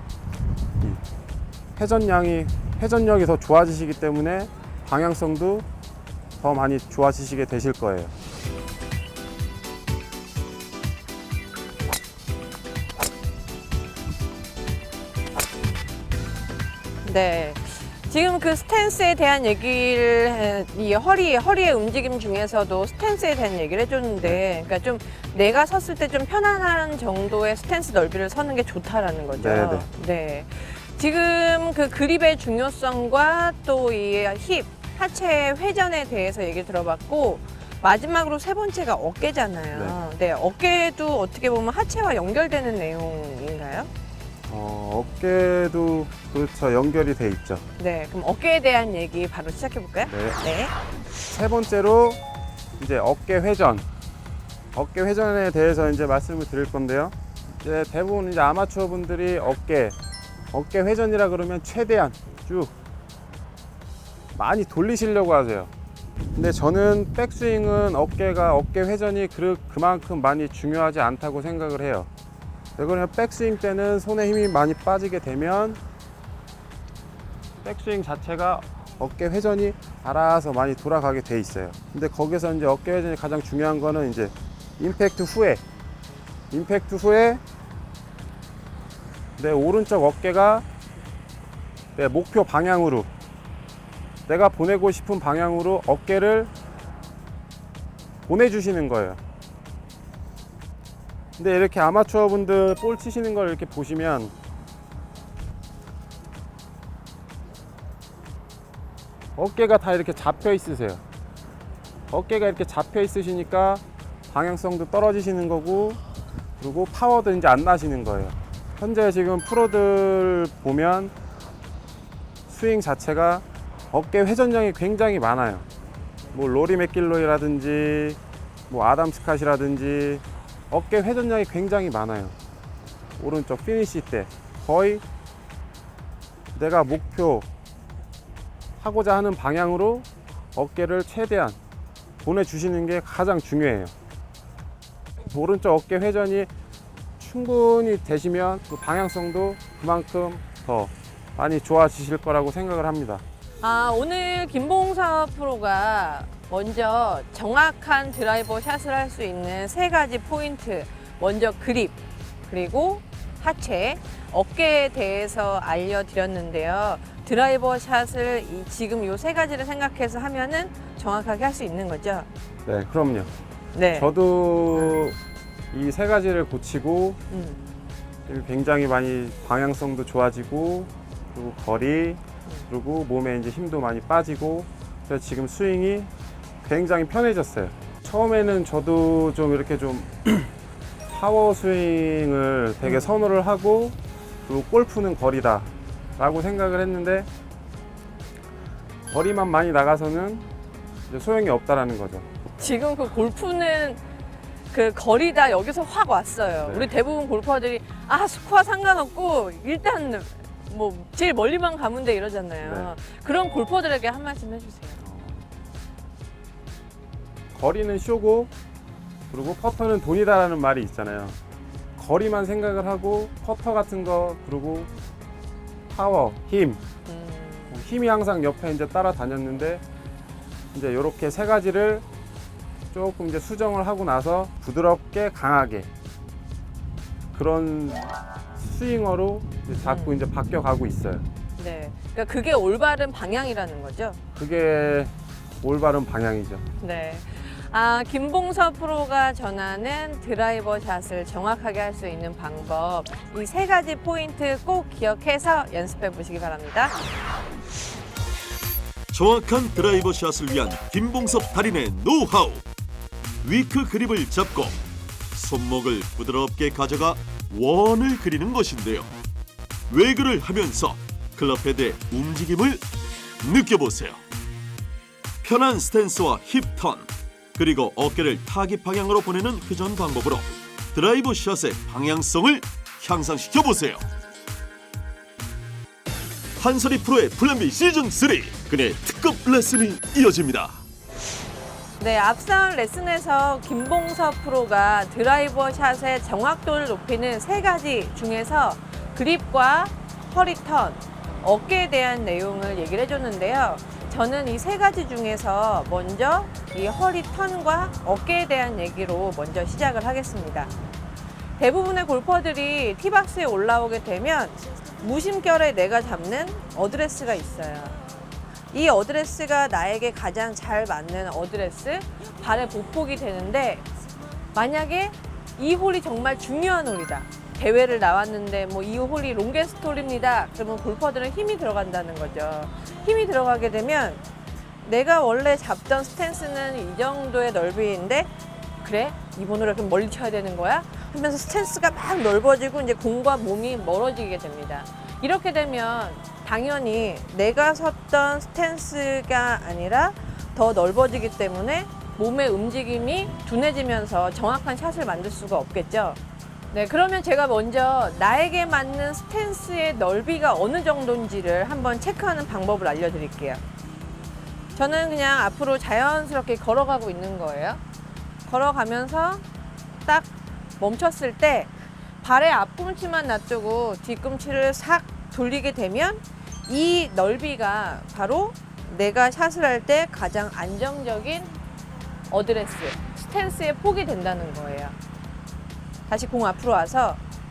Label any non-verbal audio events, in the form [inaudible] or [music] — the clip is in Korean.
이 회전량이 회전력이 더 좋아지시기 때문에 방향성도 더 많이 좋아지시게 되실 거예요. 네. 지금 그 스탠스에 대한 얘기를 해- 이 허리 허리의 움직임 중에서도 스탠스에 대한 얘기를 해줬는데, 그러니까 좀 내가 섰을 때 좀 편안한 정도의 스탠스 넓이를 서는 게 좋다라는 거죠. 네, 네. 네. 지금 그 그립의 중요성과 또 이 힙 하체 회전에 대해서 얘기 들어봤고 마지막으로 세 번째가 어깨잖아요. 네. 어깨도 어떻게 보면 하체와 연결되는 내용인가요? 어, 어깨도 그렇죠 연결이 돼 있죠. 네. 그럼 어깨에 대한 얘기 바로 시작해 볼까요? 네. 네. 세 번째로 이제 어깨 회전. 어깨 회전에 대해서 이제 말씀을 드릴 건데요. 이제 대부분 이제 아마추어 분들이 어깨 어깨 회전이라 그러면 최대한 쭉 많이 돌리시려고 하세요. 근데 저는 백스윙은 어깨가 어깨 회전이 그, 그만큼 많이 중요하지 않다고 생각을 해요. 왜 그러냐면 백스윙 때는 손에 힘이 많이 빠지게 되면 백스윙 자체가 어깨 회전이 알아서 많이 돌아가게 돼 있어요. 근데 거기서 이제 어깨 회전이 가장 중요한 거는 이제 임팩트 후에 임팩트 후에 내 오른쪽 어깨가 내 목표 방향으로 내가 보내고 싶은 방향으로 어깨를 보내주시는 거예요. 근데 이렇게 아마추어 분들 볼 치시는 걸 이렇게 보시면 어깨가 다 이렇게 잡혀 있으세요. 어깨가 이렇게 잡혀 있으시니까 방향성도 떨어지시는 거고 그리고 파워도 이제 안 나시는 거예요. 현재 지금 프로들 보면 스윙 자체가 어깨 회전량이 굉장히 많아요. 뭐 로리 맥길로이라든지 뭐 아담 스캇이라든지 어깨 회전량이 굉장히 많아요. 오른쪽 피니시 때 거의 내가 목표 하고자 하는 방향으로 어깨를 최대한 보내주시는 게 가장 중요해요. 오른쪽 어깨 회전이 충분히 되시면 그 방향성도 그만큼 더 많이 좋아지실 거라고 생각을 합니다. 아, 오늘 김봉서 프로가 먼저 정확한 드라이버 샷을 할 수 있는 세 가지 포인트. 먼저 그립, 그리고 하체, 어깨에 대해서 알려드렸는데요. 드라이버 샷을 이- 지금 요 세 가지를 생각해서 하면은 정확하게 할 수 있는 거죠. 네, 그럼요. 네. 저도 이 세 가지를 고치고 음, 굉장히 많이 방향성도 좋아지고 그리고 거리 그리고 몸에 이제 힘도 많이 빠지고 그래서 지금 스윙이 굉장히 편해졌어요. 처음에는 저도 좀 이렇게 좀 [clears throat] 파워 스윙을 되게 선호를 하고 그리고 골프는 거리다 라고 생각을 했는데 거리만 많이 나가서는 소용이 없다라는 거죠. 지금 그 골프는 그 거리다 여기서 확 왔어요. 네. 우리 대부분 골퍼들이 아 스코어 상관없고 일단 뭐 제일 멀리만 가면 돼 이러잖아요. 그런 골퍼들에게 한 말씀 해주세요. 거리는 쇼고 그리고 퍼터는 돈이다라는 말이 있잖아요. 거리만 생각을 하고 퍼터 같은 거 그리고 파워, 힘, 음, 힘이 항상 옆에 이제 따라다녔는데 이제 이렇게 세 가지를 조금 이제 수정을 하고 나서 부드럽게 강하게 그런 스윙어로 이제 자꾸 음. 이제 바뀌어 가고 있어요. 네. 그러니까 그게 올바른 방향이라는 거죠. 그게 올바른 방향이죠. 네. 아, 김봉서 프로가 전하는 드라이버 샷을 정확하게 할 수 있는 방법. 이 세 가지 포인트 꼭 기억해서 연습해 보시기 바랍니다. 정확한 드라이버 샷을 위한 김봉섭 달인의 노하우 위크 그립을 잡고 손목을 부드럽게 가져가 원을 그리는 것인데요 외그를 하면서 클럽 헤드의 움직임을 느껴보세요 편한 스탠스와 힙 턴 그리고 어깨를 타깃 방향으로 보내는 회전 방법으로 드라이버 샷의 방향성을 향상시켜 보세요 한솔이 프로의 플랜 B 시즌 3 그의 특급 레슨이 이어집니다. 네, 앞선 레슨에서 김봉서 프로가 드라이버 샷의 정확도를 높이는 세 가지 중에서 그립과 허리 턴, 어깨에 대한 내용을 얘기를 해줬는데요. 저는 이 세 가지 중에서 먼저 이 허리 턴과 어깨에 대한 얘기로 먼저 시작을 하겠습니다. 대부분의 골퍼들이 티박스에 올라오게 되면 무심결에 내가 잡는 어드레스가 있어요. 이 어드레스가 나에게 가장 잘 맞는 어드레스, 발의 보폭이 되는데 만약에 이 홀이 정말 중요한 홀이다. 대회를 나왔는데 뭐이 홀이 롱게스트 홀입니다. 그러면 골퍼들은 힘이 들어간다는 거죠. 힘이 들어가게 되면 내가 원래 잡던 스탠스는 이 정도의 넓이인데 그래? 이번으로 그럼 멀리 쳐야 되는 거야? 하면서 스탠스가 막 넓어지고 이제 공과 몸이 멀어지게 됩니다. 이렇게 되면 당연히 내가 섰던 스탠스가 아니라 더 넓어지기 때문에 몸의 움직임이 둔해지면서 정확한 샷을 만들 수가 없겠죠. 네, 그러면 제가 먼저 나에게 맞는 스탠스의 넓이가 어느 정도인지를 한번 체크하는 방법을 알려드릴게요. 저는 그냥 앞으로 자연스럽게 걸어가고 있는 거예요. 걸어가면서 딱 멈췄을 때 발의 앞꿈치만 놔두고 뒤꿈치를 싹 돌리게 되면 이 넓이가 바로 내가 샷을 할 때 가장 안정적인 어드레스, 스탠스의 폭이 된다는 거예요. 다시 공 앞으로 와서